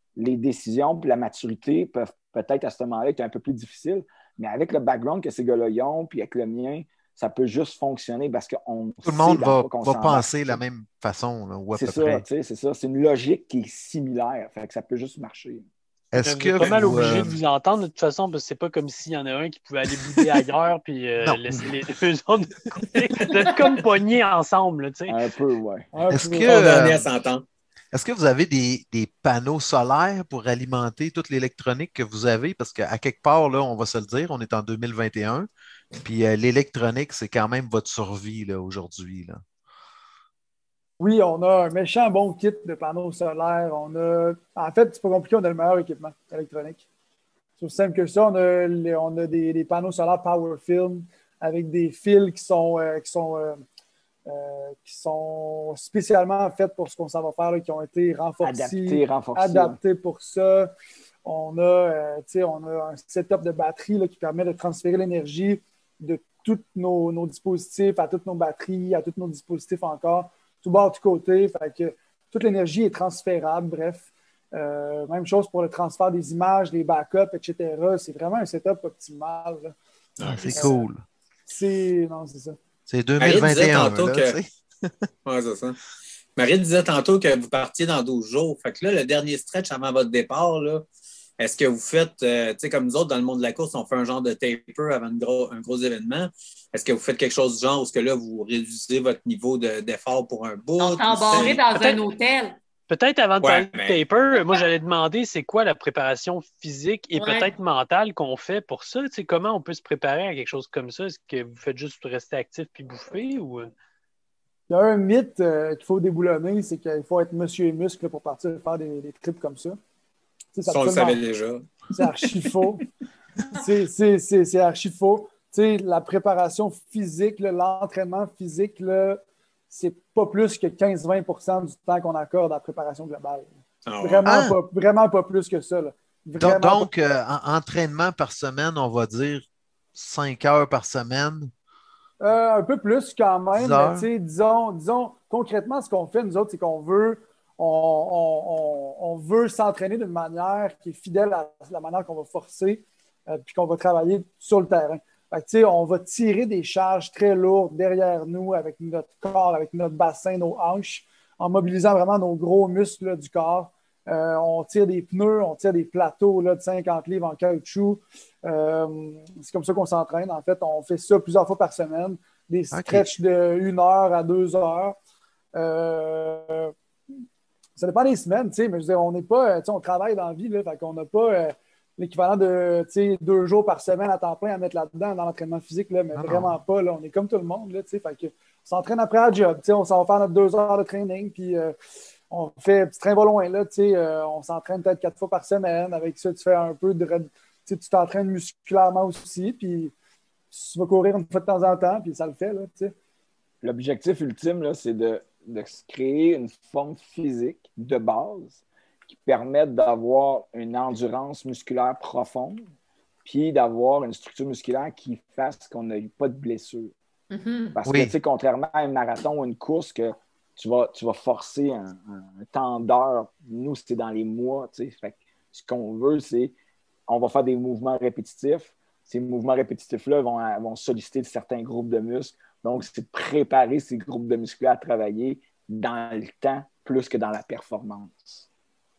les décisions et la maturité peuvent peut-être à ce moment-là être un peu plus difficile. Mais avec le background que ces gars-là ont, puis avec le mien, ça peut juste fonctionner parce qu'on. Tout le monde va, va penser la même façon. C'est ça, c'est ça. C'est une logique qui est similaire. Fait que ça peut juste marcher. Est-ce que pas mal obligé euh, de vous entendre de toute façon, parce que c'est pas comme s'il y en a un qui pouvait aller bouder ailleurs puis euh, laisser les deux autres de côté. comme poignés ensemble, tu sais. Un peu, ouais. Est-ce que. Euh, à s'entendre. Est-ce que vous avez des, panneaux solaires pour alimenter toute l'électronique que vous avez? Parce qu'à quelque part, là, on va se le dire, on est en 2021. Puis euh, l'électronique, c'est quand même votre survie aujourd'hui. Oui, on a un méchant bon kit de panneaux solaires. On a, en fait, c'est pas compliqué, on a le meilleur équipement électronique. C'est aussi simple que ça. On a, des, panneaux solaires Power Film avec des fils qui sont, euh, qui sont euh, euh, qui sont spécialement faites pour ce qu'on s'en va faire, qui ont été renforcés, adaptés, pour ça. On a, euh, on a un setup de batterie qui permet de transférer l'énergie de tous nos, dispositifs à toutes nos batteries, à tous nos dispositifs encore, tout bord, tout côté. Fait que toute l'énergie est transférable, bref. Euh, même chose pour le transfert des images, des backups, etc. C'est vraiment un setup optimal. Ah, c'est cool. C'est. Non, c'est ça. C'est 2021. Marie disait tantôt que vous partiez dans 12 jours. Fait que là, le dernier stretch avant votre départ, est-ce que vous faites, euh, tu sais, comme nous autres, dans le monde de la course, on fait un genre de taper avant un gros événement. Est-ce que vous faites quelque chose du genre où que là, vous réduisez votre niveau d'effort pour un bout? On s'embarrer dans un hôtel. Peut-être avant de parler de taper, moi j'allais demander c'est quoi la préparation physique et peut-être mentale qu'on fait pour ça? Tu comment on peut se préparer à quelque chose comme ça? Est-ce que vous faites juste rester actif puis bouffer ou. Euh? Il y a un mythe euh, qu'il faut déboulonner, c'est qu'il faut être monsieur et muscle pour partir faire des, trips comme ça. Ça on le savait déjà. C'est archi faux. c'est archi faux. la préparation physique, l'entraînement physique, là, c'est pas plus que 15-20% du temps qu'on accorde à la préparation globale. Ah vraiment, ah! pas, vraiment pas plus que ça. donc, euh, entraînement par semaine, on va dire 5 heures par semaine? Euh, un peu plus quand même, mais disons, disons, concrètement, ce qu'on fait, nous autres, c'est qu'on veut, on, veut s'entraîner d'une manière qui est fidèle à la manière qu'on va forcer, euh, puis qu'on va travailler sur le terrain on va tirer des charges très lourdes derrière nous avec notre corps, avec notre bassin, nos hanches, en mobilisant vraiment nos gros muscles du corps. Euh, on tire des pneus, on tire des plateaux là, de 50 livres en caoutchouc. Euh, c'est comme ça qu'on s'entraîne. En fait, on fait ça plusieurs fois par semaine, des stretches de 1 heure à 2 heures. Euh, ça dépend des semaines, mais je veux dire, on n'est pas, on travaille dans la vie, là, fait qu'on n'a pas l'équivalent de deux jours par semaine à temps plein à mettre là-dedans dans l'entraînement physique, là, mais vraiment pas. Là, on est comme tout le monde. Là, fait que, on s'entraîne après un job. On s'en va faire notre deux heures de training, puis euh, on fait petit train va loin. Là, euh, on s'entraîne peut-être quatre fois par semaine. Avec ça, tu fais un peu de. Tu t'entraînes musculairement aussi, puis tu vas courir une fois de temps en temps, puis ça le fait. L'objectif ultime, c'est de, de créer une forme physique de base qui permettent d'avoir une endurance musculaire profonde, puis d'avoir une structure musculaire qui fasse qu'on n'ait pas de blessure. Mhm. Parce Oui. que, tu sais, contrairement à un marathon ou une course, que tu vas, tu vas forcer un, un- temps d'heure, nous, c'est dans les mois, tu sais. Fait que ce qu'on veut, c'est on va faire des mouvements répétitifs. Ces mouvements répétitifs-là vont, vont solliciter certains groupes de muscles. Donc, c'est préparer ces groupes de muscles à travailler dans le temps plus que dans la performance.